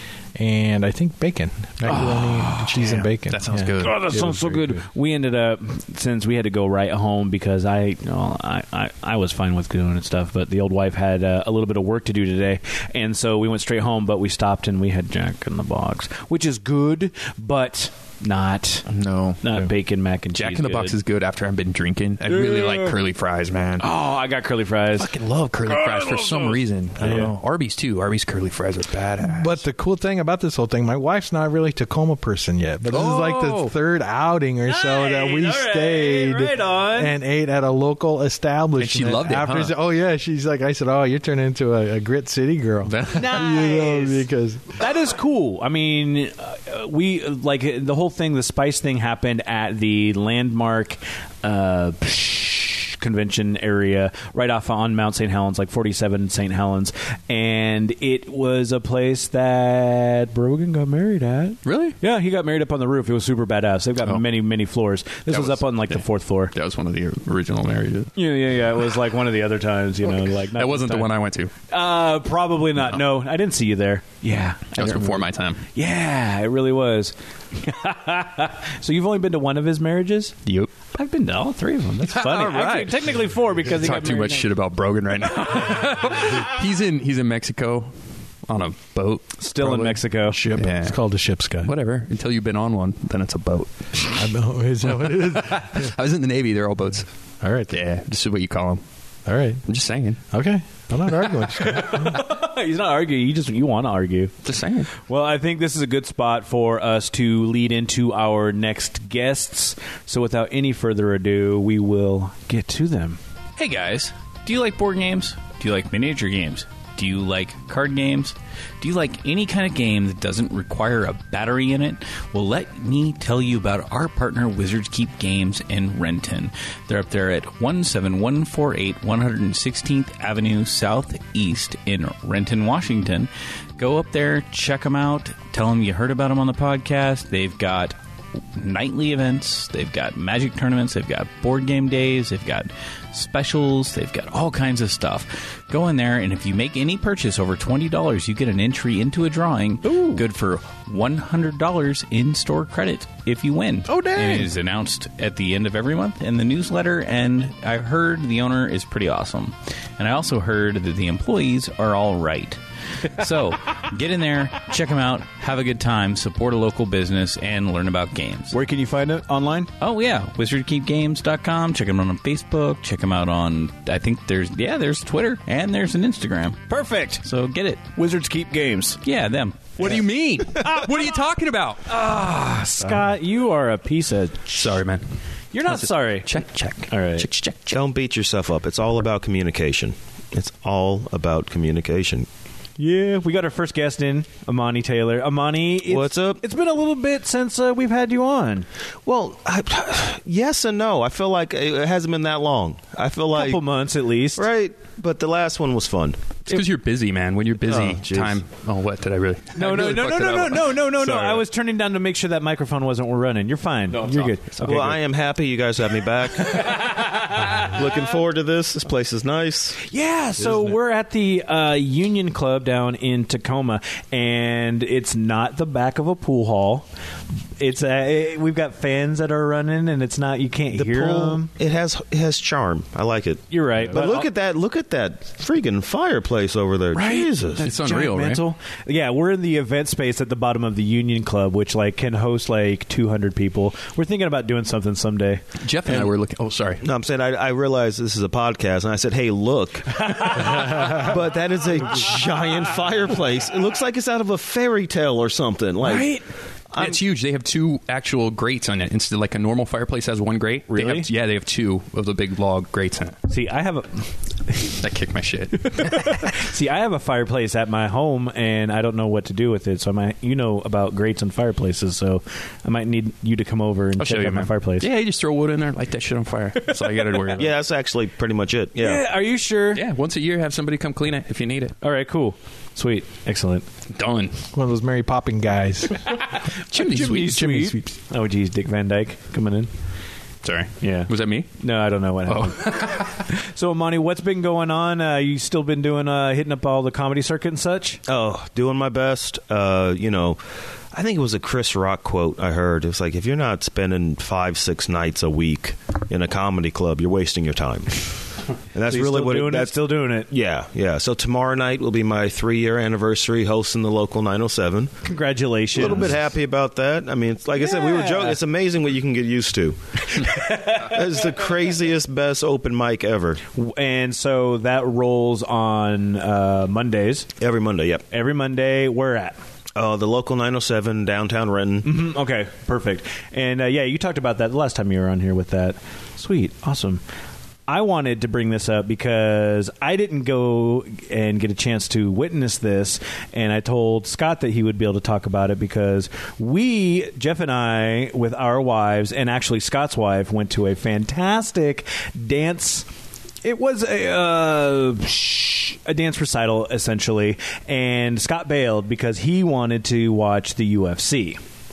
And I think bacon, macaroni, cheese, and bacon. Oh, that sounds good. Oh, that It sounds was so very good. We ended up since we had to go right home because I, you know, I, I, I was fine with doing and stuff, but the old wife had uh, a little bit of work to do today, and so we went straight home. But we stopped and we had Jack in the Box, which is good, but not No, not bacon mac and cheese. Jack in the Box good. is good after I've been drinking. I really like curly fries, man. Oh, I got curly fries. I fucking love curly fries for some reason. I don't know. Arby's too. Arby's curly fries are badass. But the cool thing about this whole thing, my wife's not really a Tacoma person yet, but this is like Oh. the third outing or so that we Nice. All right. stayed Right on. and ate at a local establishment. loved it, after- huh? Oh yeah, she's like, I said, oh, you're turning into a, a grit city girl. You know, because That is cool. I mean, uh, we like the whole thing. The spice thing happened at the landmark. Uh, psh, convention area right off on Mount St. Helens like 47 St. Helens and it was a place that Brogan got married at really, yeah he got married up on the roof it was super badass they've got Oh. many many floors this That was, was- up on like the fourth floor that was one of the original marriages. yeah yeah yeah it was like one of the other times you know like not That wasn't this the time. one I went to. uh probably not no. I didn't see you there yeah I That was don't before my time. yeah, it really was. so you've only been to one of his marriages? Yep. I've been to all three of them. That's funny. All right. Actually, technically four because he Talk got too much married shit about Brogan right now. he's in he's in Mexico on a boat. next- Still in probably. Mexico. ship. Yeah. It's called a ship, Scott. Whatever. Until you've been on one, then it's a boat. I know, is that what it is? I was in the Navy. They're all boats. All right. Yeah, this is what you call them. All right. I'm just saying. Okay. I'm not arguing. Scott. He's not arguing. You just you want to argue. Just saying. Well, I think this is a good spot for us to lead into our next guests. So without any further ado, we will get to them. Hey guys, do you like board games? Do you like miniature games? Do you like card games? Do you like any kind of game that doesn't require a battery in it? Well, let me tell you about our partner, Wizards Keep Games in Renton. They're up there at 17148 116th Avenue Southeast in Renton, Washington. Go up there, check them out, tell them you heard about them on the podcast. They've got nightly events. They've got magic tournaments. They've got board game days. They've got specials. They've got all kinds of stuff. Go in there, and if you make any purchase over $20, you get an entry into a drawing good for $100 in store credit if you win. Oh, dang. And it is announced at the end of every month in the newsletter, and I've heard the owner is pretty awesome. And I also heard that the employees are all right. so get in there, check them out, have a good time, support a local business, and learn about games. Where can you find it online? Oh yeah, wizardkeepgames.com. Check them out on Facebook. Check them out on I think there's yeah there's Twitter and there's an Instagram. Perfect. So get it. Wizards keep games. Yeah, them. What do you mean? Ah, what are you talking about? Scott, you are a piece of. Sorry, man. You're not sorry. Check, check. All right. Check, check, check. Don't beat yourself up. It's all about communication. It's all about communication. Yeah, we got our first guest in, Amani Taylor. Amani, it's, What's up? It's been a little bit since uh, we've had you on. Well, I, yes and no. I feel like it it hasn't been that long. I A feel like couple months at least. right, but the last one was fun. It's because you're busy, man. When you're Oh, busy, jeez. time. Oh, what did I really? No, I no, really no, no, fucked it no, no, up. no, no, no, no. Sorry. I was turning down to make sure that microphone wasn't running. You're fine. No, it's You're off. good. It's Okay, well, good. I am happy you guys have me back. Looking forward to this. This place is nice. Yeah, so we're at the uh, Union Club down in Tacoma, and it's not the back of a pool hall. It's uh, eh, we've got fans that are running, and it's not you can't The hear pool, them. um, it has it has charm. I like it. You're right, But look at that! Look at that freaking fireplace over there. Jesus, It's unreal, right? Judgmental. Yeah, we're in the event space at the bottom of the Union Club, which like can host like 200 people. We're thinking about doing something someday. Jeff and I were looking. Oh, sorry. No, I'm saying I, I realize this is a podcast, and I said, "Hey, look!" but that is a giant fireplace. It looks like it's out of a fairy tale or something. Like, Right? Yeah, it's huge. They have two actual grates on it. Instead, like a normal fireplace has one grate. They Really? have- yeah, they have two of the big log grates in it. See, I have a That kicked my shit. See, I have a fireplace at my home, and I don't know what to do with it. So I might, you know, about grates and fireplaces. So I might need you to come over and I'll check show you out my man. fireplace. Yeah, you just throw wood in there, light that shit on fire. That's all you got to worry about. yeah, that's actually pretty much it. Yeah. Yeah, Are you sure? Yeah, once a year, have somebody come clean it if you need it. All right. Cool. Sweet. Excellent. Done. One of those Mary Poppin guys. Chimney, sweep. Jimmy sweeps. Oh, geez, Dick Van Dyke coming in. Sorry. Yeah. Was that me? No, I don't know what happened. Oh. so, Amani, what's been going on? Uh, you still been doing uh, hitting up all the comedy circuit and such? Oh, doing my best. Uh, you know, I think it was a Chris Rock quote I heard. It was like, if you're not spending five, six nights a week in a comedy club, you're wasting your time. And that's So you're really still what doing it, that's it, still doing it. Yeah, yeah. So tomorrow night will be my three year anniversary hosting the local 907. A Congratulations. little bit happy about that. I mean, it's, like I said, we were joking. It's amazing what you can get used to. it's the craziest, best open mic ever. And so that rolls on uh, Mondays. Every Monday, yep. Every Monday, we're at. Uh, the local 907, downtown Renton. Mm-hmm. Mm, Okay, perfect. And uh, yeah, you talked about that the last time you were on here with that. Sweet, awesome. I wanted to bring this up because I didn't go and get a chance to witness this, and I told Scott that he would be able to talk about it because we, Jeff and I, with our wives, and actually Scott's wife, went to a fantastic dance it was a uh, sh- a dance recital essentially, and Scott bailed because he wanted to watch the UFC.